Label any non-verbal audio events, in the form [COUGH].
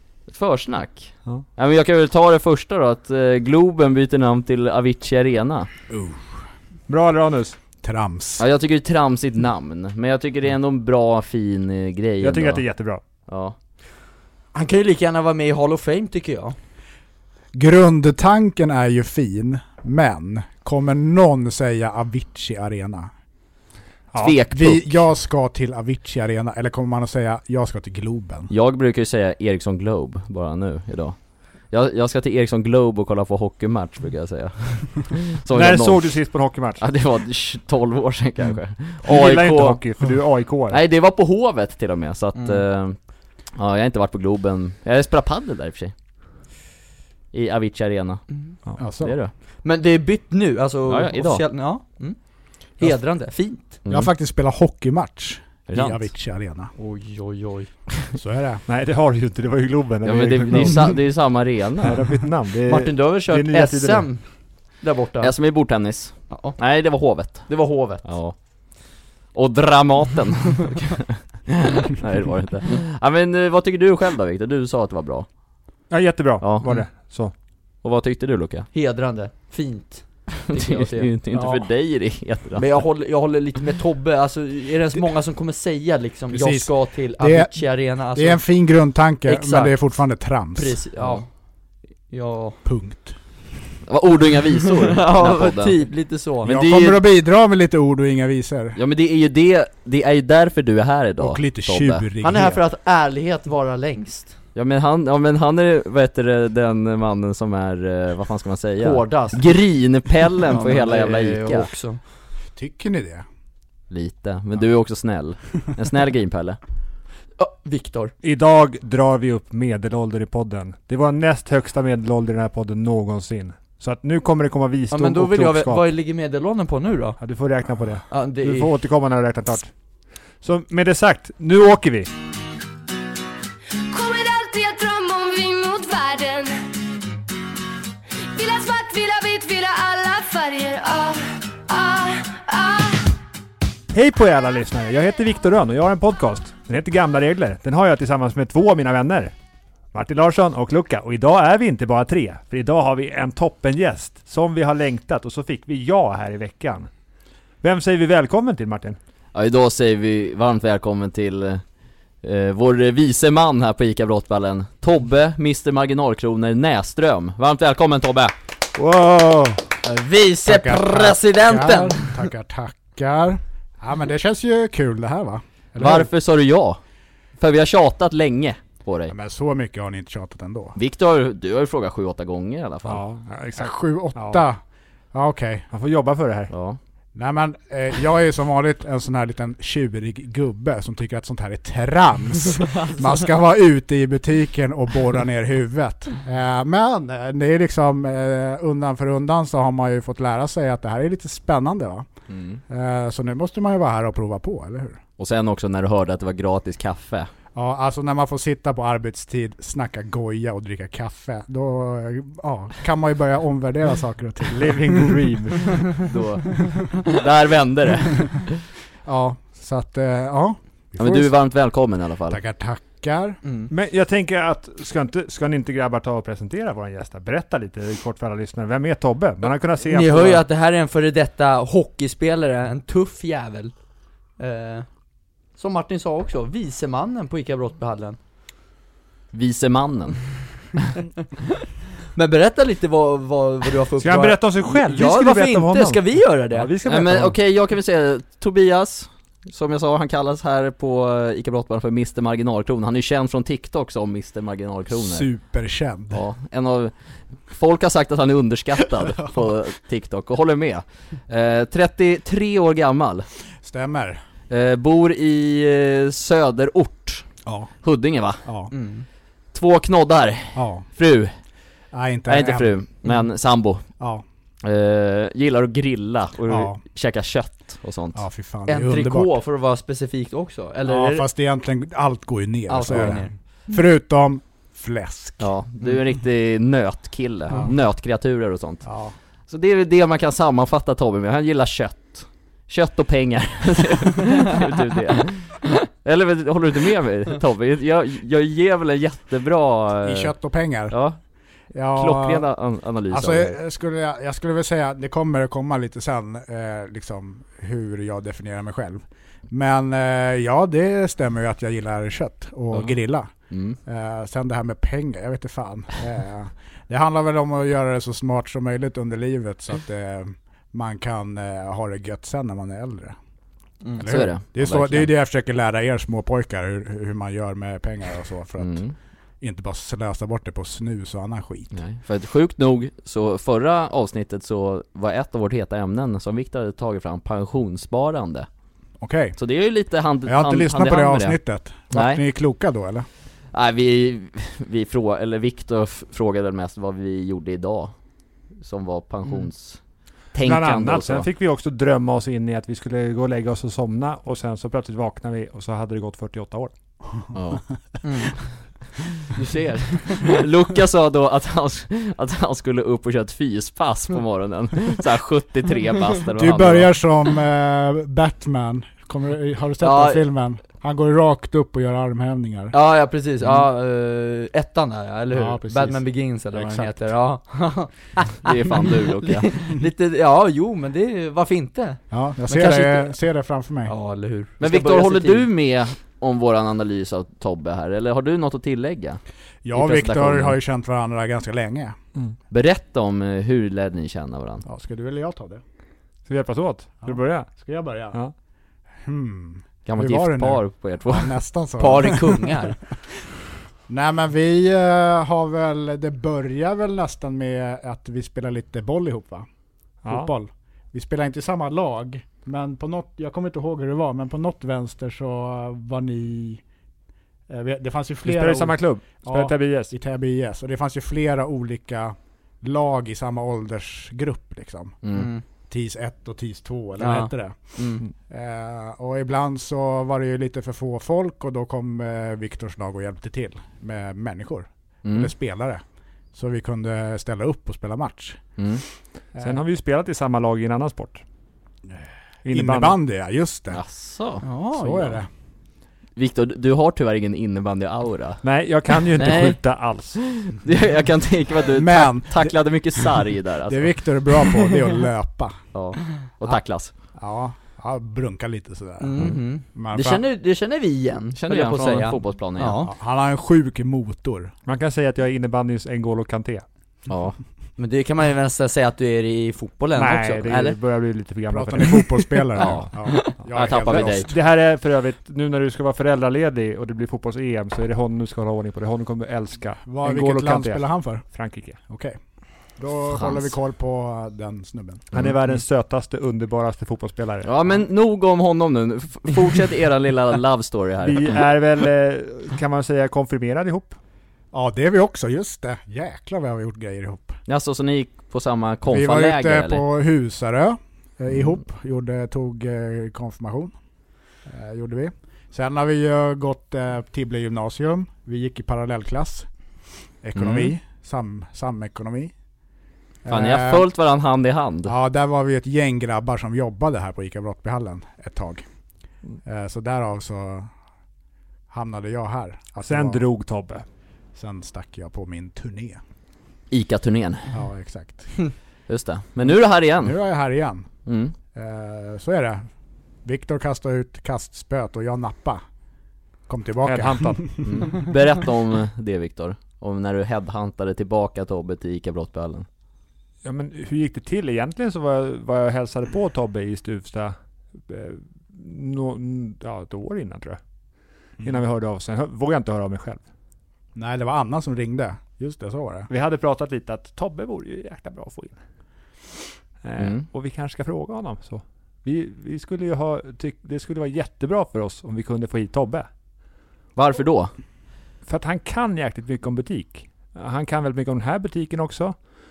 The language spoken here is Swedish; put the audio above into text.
Ett försnack? Ja. Ja. men jag kan väl ta det första då, att eh, Globen byter namn till Avicii Arena Bra eller anus? Trams. Ja jag tycker det är ett tramsigt namn, men jag tycker det är ändå en bra fin eh, grej Jag tycker ändå. att det är jättebra. Ja, Han kan ju lika gärna vara med i Hall of Fame tycker jag. Grundtanken är ju fin, men kommer någon säga Avicii Arena? Ja, tvekpuck Vi, jag ska till Avicii Arena, eller kommer man att säga jag ska till Globen? Jag brukar ju säga Ericsson Globe, bara nu, idag jag, jag ska till Ericsson Globe och kolla på hockeymatch brukar jag säga [LAUGHS] Som När jag någon- såg du sist på en hockeymatch? Ja det var sh- 12 år sedan kanske Du gillar inte hockey, för du är aik Nej det var på Hovet till och med, så att Mm. eh, Ja jag har inte varit på Globen, jag spelar padel där i och för sig I Avicii Arena, Alltså, det är du Men det är bytt nu, alltså Ja, ja, idag. officiellt- ja. Mm. Hedrande, fint. Jag har faktiskt spelat hockeymatch Mm. Är det i sant? Alltså, Avicii Arena. Oj oj oj. Så är det. Nej det har du ju inte, det var ju Globen. Ja men det, det, är, sa, det är ju samma arena Nej, det har bytt namn. Det är... Martin, du har väl Eh, det är nya kört tider SM där borta? SM i bordtennis, Ja, nej det var Hovet det var Hovet. Ja Och Dramaten [LAUGHS] Nej det var det inte ja, men eh, vad tycker du själv då Viktor? Du sa att det var bra Ja jättebra Ja. var det. Så. Och vad tyckte du Luca? Hedrande, fint. Det Tycker jag att är det ju inte Ja. för dig alltså. det heter Men jag håller, jag håller lite med Tobbe, alltså är det så många som kommer säga liksom jag Precis. ska till Det är- Avicii Arena? Alltså, det är en fin grundtanke, men Exakt. det är fortfarande trams. Precis, ja. Ja, Punkt. Det var ord och inga visor i den här ja podden. typ lite så. Men jag det är kommer ju- att bidra med lite ord och inga visor. Ja men det är ju det, det är ju därför du är här idag och lite Tobbe. tjurighet. Han är här för att ärlighet vara längst, Ja men han, ja men han är, vad heter det, den mannen som är, eh, vad fan ska man säga? hårdast. Grinpellen Ja, på men hela det jävla är jag Ica Också. Tycker ni det? Lite, men du är också snäll En snäll grinpelle Ja, Viktor. Idag drar vi upp medelålder i podden. Det var näst högsta medelålder i den här podden någonsin. Så att nu kommer det komma Ja visdom men då och vill jag, klokskap. vä- vad ligger medelåldern på nu då? Ja, du får räkna på det. Ja, det Du är... får återkomma när du har räknat klart. Så med det sagt, nu åker vi! Kommer alltid att drömma om vi mot världen Vill ha svart, vill ha vitt, vill ha alla färger ah, ah, ah. Hej på er alla lyssnare! Jag heter Viktor Rönn och jag har en podcast. Den heter Gamla Regler. Den har jag tillsammans med två av mina vänner. Martin Larsson och Luca. Och idag är vi inte bara tre. För idag har vi en toppengäst. Som vi har längtat och så fick vi ja här i veckan. Vem säger vi välkommen till Martin? Ja idag säger vi varmt välkommen till eh, vår vice man här på ICA Brottballen Tobbe, Mr Marginalkronor Näström Varmt välkommen Tobbe! Wow! Vicepresidenten! Tackar, tackar, tackar. Ja men det känns ju kul det här va? Eller hur? Varför sa du ja? För vi har tjatat länge på dig Ja, men så mycket har ni inte tjatat ändå. Viktor, du har ju frågat 7-8 gånger i alla fall Ja, exakt. Sju, åtta. Ja. Ja, okej. Han får jobba för det här. Ja, Nej men eh, jag är ju som vanligt en sån här liten tjurig gubbe som tycker att sånt här [LAUGHS] är trams. Man ska vara ute i butiken och borra ner huvudet. Eh, men eh, det är liksom eh, undan för undan så har man ju fått lära sig att det här är lite spännande va. Mm. Eh, så nu måste man ju vara här och prova på, eller hur? Och sen också när du hörde att det var gratis kaffe Ja, alltså när man får sitta på arbetstid, snacka goja och dricka kaffe, då ja, kan man ju börja omvärdera saker och ting. Living dream. Då, [LAUGHS] där vände det Ja, så att eh, ja. Vi ja, Men får du är ju- varmt välkommen i alla fall Tackar, tackar. Mm. [LAUGHS] Men jag tänker att, ska, inte, ska ni inte grabbar ta och presentera våran gäst här? Berätta lite kort för alla lyssnare. Vem är Tobbe? Man har kunnat se Ni på- hör ju att det här är en före detta hockeyspelare, en tuff jävel. Eh, som Martin sa också, vicemannen på ICA Brottbyhallen. Vice mannen Men berätta lite vad, vad, vad du har för Ska han berätta om sig själv? Vi Ja, skulle varför berätta om inte? honom. Ska vi göra det? Ja, vi ska Nej berätta men om okej, honom. jag kan väl säga Tobias Som jag sa, han kallas här på eh, ICA Brottbaren för Mr Marginalkronor Han är ju känd från TikTok som Mr Marginalkronor Superkänd. Ja, en av... Folk har sagt att han är underskattad på TikTok och håller med eh, 33 år gammal Stämmer. eh, Bor i eh, söderort Ja. Huddinge va? Ja. Mm. Två knoddar, ja. fru, Nej, inte nej inte än. fru, men sambo Ja. eh, Gillar att grilla och Ja. käka kött och sånt ja, fy fan. Det är En underbart. trikå för att vara specifikt också, eller? är Ja, det- fast egentligen allt går ju ner. Allt så går är ju det. ner. Förutom fläsk. Ja, du är en riktig nötkille, Mm. Ja. nötkreaturer och sånt Ja. Så det är väl det man kan sammanfatta Tobbe med, han gillar kött Kött och pengar. [LAUGHS] det är typ det. Eller vad- håller du inte med mig Tobbe? Jag, jag ger väl en jättebra... eh, I kött och pengar. Ja, Ja, klockren an- analys Alltså, av det. jag, skulle, jag, jag skulle väl säga att det kommer att komma lite sen, eh, liksom hur jag definierar mig själv. Men eh, ja, det stämmer ju att jag gillar kött och Ja. grilla. Mm. Eh, sen det här med pengar, jag vet inte fan. Eh, det handlar väl om att göra det så smart som möjligt under livet så att eh, man kan eh, ha det gött sen när man är äldre. Mm. Eller Så hur? är det. Det är, så, det, är Verkligen. det jag försöker lära er småpojkar, hur, hur man gör med pengar och så för att Mm. inte bara slösa bort det på snus och annan skit. Nej, för att sjukt nog så förra avsnittet så var ett av vårt heta ämnen som Viktor hade tagit fram pensionssparande. Okej. Så det är ju lite hand Jag har inte hand- lyssnat hand i på det hand med avsnittet. Vart Nej. ni kloka då eller? Nej, vi, vi frå, eller Viktor f- frågade väl mest vad vi gjorde idag som var pensionstänkande Mm. Bland och annat. så. Sen fick vi också drömma oss in i att vi skulle gå och lägga oss och somna och sen så plötsligt vaknade vi och så hade det gått 48 år. Ja. Mm. [LAUGHS] Du ser. [LAUGHS] Luca sa då att han, att han skulle upp och köra ett fyspass på morgonen. Så här 73 bast eller vad Du han var. börjar som eh, Batman. Kommer, har du sett Ja. den filmen? Han går rakt upp och gör armhävningar. Ja, ja precis. Ja, Mm. eh, ettan där ja, eller hur? Ja, precis. Batman Begins eller vad den Exakt. heter. Ja. [LAUGHS] Det är fan du Luca. Lite, ja jo men det, varför inte? Ja, jag ser kanske det, inte- ser det framför mig. Ja eller hur? Men Viktor, håller du med om våran analys av Tobbe här? Eller har du något att tillägga? Jag och I presentationen. Viktor har ju känt varandra ganska länge. Berätta om eh, hur lärde ni känna varandra? Ja, ska du eller jag ta det? Ska vi hjälpas åt? Ska du Ja. börja? Ska jag börja? Ja. Hmm. Gammalt Hur var gift det nu? par på er två. Nästan så. Par i [LAUGHS] kungar. Nej men vi eh, har väl, det börjar väl nästan med att vi spelar lite boll ihop va? Ja. fotboll. Vi spelar inte i samma lag, men på något, jag kommer inte ihåg hur det var, men på något vänster så var ni... eh, vi- Det fanns ju Vi flera... spelar i ol- samma klubb. Spelar ja, Täby IS. i Täby IS. Och det fanns ju flera olika lag i samma åldersgrupp liksom. Mm. Mm. TIS 1 och TIS 2 eller Ja. vad hette det? Mm. Eh, och ibland så var det ju lite för få folk och då kom eh, Viktors lag och hjälpte till med människor, Mm. eller spelare. Så vi kunde ställa upp och spela match. Mm. Sen har vi ju spelat i samma lag i en annan sport. Innebandy, Innebandy. ja, just det. Jaså? Ja, så ja. är det. Viktor, du- du har tyvärr ingen innebandy-aura. Nej, jag kan ju inte Nej. skjuta alls. Jag kan tänka mig att du Men ta- tacklade mycket sarg där Det alltså. Viktor är bra på, det är att löpa. ja. Och tacklas. Ja, ja brunka lite sådär. Mm. Mhm. Men Det, fan, känner, det känner vi igen, Känner höll jag igen på att från säga. fotbollsplanen igen. Ja, ja, han har en sjuk motor. Man kan säga att jag är innebandyns N'Golo Kanté. Ja. men det kan man ju nästan säga att du är i fotbollen Nej, också, det eller? börjar bli lite för gammal för Pratar det. ni fotbollsspelare? Ja. jag är Jag tappar helt mig lost. Det här är för övrigt, nu när du ska vara föräldraledig och det blir fotbolls-EM så är det honom du ska hålla ordning på. Det är honom du kommer älska. Vad, N'Golo vilket land Kanté. spelar han för? Frankrike. Okej. Då Frans. håller vi koll på den snubben. Han är världens sötaste, underbaraste fotbollsspelare. ja men nog om honom nu, F- fortsätt era [LAUGHS] lilla love story här. Vi [LAUGHS] är väl, eh, kan man säga, konfirmerade ihop. Ja, det är vi också, just det. Jäklar vad vi har gjort grejer ihop. Alltså så ni gick på samma Vi var ute konfaläger eller? Mm. på Husarö eh, ihop, gjorde, tog eh, konfirmation. Eh, gjorde vi. Sen har vi ju gått eh, Tibble gymnasium. Vi gick i parallellklass. Ekonomi, Mm. sam, samekonomi. Fan ni har Eh, följt varandra hand i hand. Ja, där var vi ett gäng grabbar som jobbade här på ICA Brottbyhallen ett tag. Eh, så därav så hamnade jag här. Att det Sen var, drog Tobbe. sen stack jag på min turné. ICA-turnén, Ja, exakt. just det. Men nu är det här igen. Nu är jag här igen. Mm. Eh, så är det. Viktor kastade ut kastspöet och jag nappa. Kom tillbaka. Headhuntad. Mm. Berätta om det Viktor, om när du headhuntade tillbaka Tobbe till ICA Brottböllen. [LAUGHS] Ja men hur gick det till? Egentligen så var jag, var jag och hälsade på Tobbe i Stuvsta eh, nå- n- ja, ett år innan tror jag. Innan vi hörde av oss. Sen hö- vågade jag inte höra av mig själv. Nej, det var Anna som ringde. Just det, så var det. Vi hade pratat lite att Tobbe vore ju jäkla bra att få in. Eh, Mm. Och vi kanske ska fråga honom så. Vi, vi skulle ju ha tyck, det skulle vara jättebra för oss om vi kunde få hit Tobbe. Varför då? För att han kan jäkligt mycket om butik. Han kan väldigt mycket om den här butiken också.